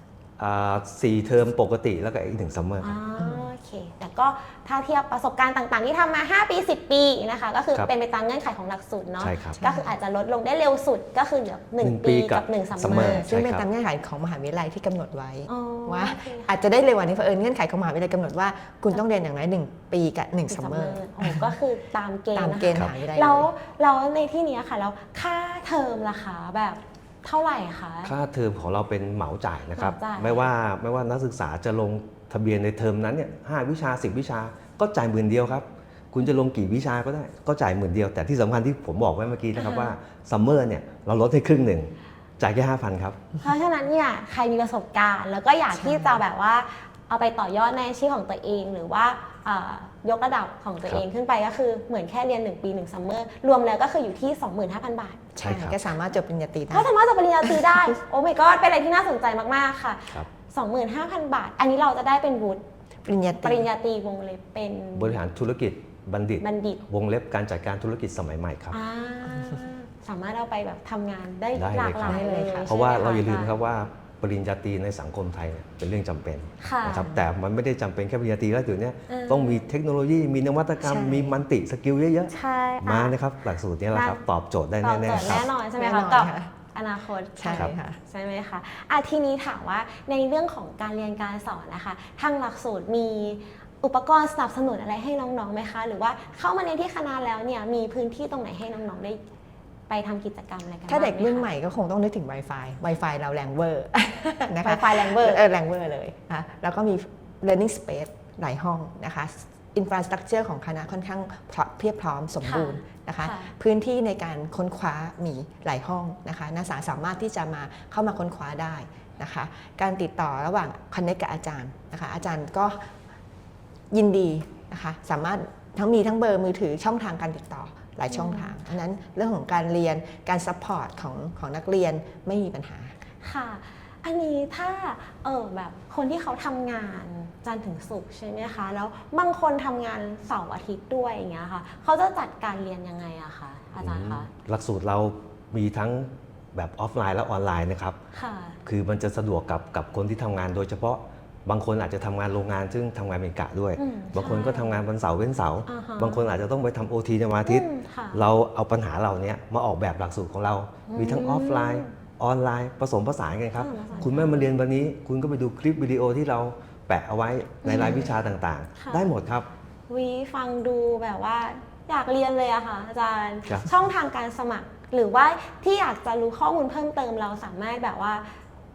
อ่าสี่เทอมปกติแล้วก็อีกหนึ่งซัมเมอร์อ่าโอ เค แต่ก็ถ้าเทียบประสบการณ์ต่างๆ ที่ทำมา 5 ปี 10 ปีนะคะ ก็คือครับเป็นไปตามเงื่อนไขของหลักสูตรเนาะใช่ครับก็คืออาจจะลดลงได้เร็วสุดก็คือเหลือหนึ่ง1ปีปีกักับบ1ซัมเมอ summer ร์ซึ่งเป็นใช่ครับตามเงื่อนไขของมหาวิทยาลัยที่กำหนดไว้อ๋อว่าโอเคอาจจะได้เร็วกว่านี้เพราะเอิญเงื่อนไขของมหาวิทยาลัยกำหนดว่าคุณต้องเรียนอย่างน้อยหนึ่งปีกับหนึ่งซัมเมอร์โอ้ก็คือตามเกณฑ์ตามนะเกณฑ์คะมหาวิทยาลัยแล้วเลยแล้วในที่เนี้ยค่ะแล้วค่าเทอมราคาแบบเท่าไหร่คะ ค่าเทอมของเราเป็นเหมาจ่ายนะครับเหมาจ่ายไม่ว่าไม่ว่านักศึกษาจะลง ทะเบียนในเทอมนั้นเนี่ยห้าวิชา 10 วิชาก็จ่ายหมื่นเดียวครับ คุณจะลงกี่วิชาก็ได้ก็จ่ายหมื่นเดียว แต่ที่สำคัญที่ผมบอกไว้เมื่อกี้นะครับว่าซัมเมอร์เนี่ยเราลดให้ครึ่งหนึ่งจ่ายแค่ห้าพันครับ เพราะฉะนั้นเนี่ยใครมีประสบการณ์ แล้วก็อยากที่จะแบบว่าเอาไปต่อยอดในอาชีพของตัวเอง หรือว่าอ่ายกระดับของตัวครับเองขึ้นไปก็คือเหมือนแค่เรียน 1 ปี1ซัมเมอร์รวมแล้วก็คืออยู่ที่ 25,000 บาท ใช่ครับก็สามารถจบปริญญาตรีได้ก็สามารถจบปริญญาตรีได้ โอ้ my god เป็นอะไรที่น่าสนใจมาก ๆ ค่ะครับ 25,000 บาท อันนี้เราจะได้เป็นวุฒิปริญญาตปรีริญญาตรีวงเล็บเป็นบริหารธุรกิจบัณฑิต บัณฑิตวงเล็บการจัดการธุรกิจสมัยใหม่ครับ อ่าสามารถเอาไปแบบทำงานได้ได้เลยหลากหลายครับเลยได้เลยค่ะ เพราะว่าใช่ไหเราอย่าลืมะนะครับว่าปริญญาตรีในสังคมไทยเนี่ยเป็นเรื่องจำเป็นค่ะ นะครับแต่มันไม่ได้จำเป็นแค่ปริญญาตรีแล้วเดี๋ยวนี้เออ ต้องมีเทคโนโลยีมีนวัตกรรมใช่มีมันติสกิลเยอะใช่ๆค่ะมานะครับหลักสูตรนี้แหละครับได้ตอบโจทย์ได้ตอบแน่โจทย์ๆครัแน่บนอนใช่ไหมแน่นคะอนกับค่ะ อนาคตใช่ครับค่ะใช่ไหมคะอะทีนี้ถามว่าในเรื่องของการเรียนการสอนนะคะ ทางหลักสูตรมีอุปกรณ์สนับสนุนอะไรให้น้องๆไหมคะ หรือว่าเข้ามาเรียนที่คณะแล้วเนี่ยมีพื้นที่ตรงไหนให้น้องๆได้ไปทำกิจกรรมอะไรกันถ้าเด็กบ้งไคะรุ่นใหม่ก็คงต้องนึกถึง Wi-Fi Wi-Fi เราแรงเวอร์นะคะ Wi-Fi แรงเวอร์เออแรงเวอร์เลยนะแล้วก็มี learning space หลายห้องนะคะ infrastructure ของคณะค่อนข้างพร้อมเพียบพร้อมสมบูรณ์นะคะค่ะพื้นที่ในการค้นคว้ามีหลายห้องนะคะนักศึกษาสามารถที่จะมาเข้ามาค้นคว้าได้นะคะ การติดต่อระหว่าง connect กับอาจารย์นะคะ อาจารย์ก็ยินดีนะคะสามารถทั้งมีทั้งเบอร์มือถือช่องทางการติดต่อหลายช่องทางเพราะฉะนั้นเรื่องของการเรียนการซัพพอร์ตของของนักเรียนไม่มีปัญหาค่ะ อันนี้ถ้าเออแบบคนที่เขาทำงาน จันทร์ถึงศุกร์ใช่ไหมคะแล้วบางคนทำงานเสาร์อาทิตย์ด้วยอย่างเงี้ยค่ะเขาจะจัดการเรียนยังไงอะคะอาจารย์คะหลักสูตรเรามีทั้งแบบออฟไลน์และออนไลน์นะครับค่ะคือมันจะสะดวกกับกับคนที่ทำงานโดยเฉพาะบางคนอาจจะทำงานโรงงานซึ่งทำงานเป็นกะด้วยอืมบางคนใช่ก็ทำงานวันเสาร์เว้นเสาร์อ่าฮะบางคนอาจจะต้องไปทำโอทีในวันอาทิตย์อืมค่ะเราเอาปัญหาเหล่านี้มาออกแบบหลักสูตรของเรา มีทั้งอืมออฟไลน์ออนไลน์ผสมผสานกันครับผสมผสานคุณไม่มาเรียนวันนี้ คุณก็ไปดูคลิปวิดีโอที่เรา แปะเอาไว้ในรายวิชาต่างค่ะๆได้หมดครับ วีฟังดูแบบว่า อยากเรียนเลยอะค่ะอาจารย์ ครับช่องทางการสมัคร หรือว่าที่อยากจะรู้ข้อมูลเพิ่มเติมเราสามารถแบบว่า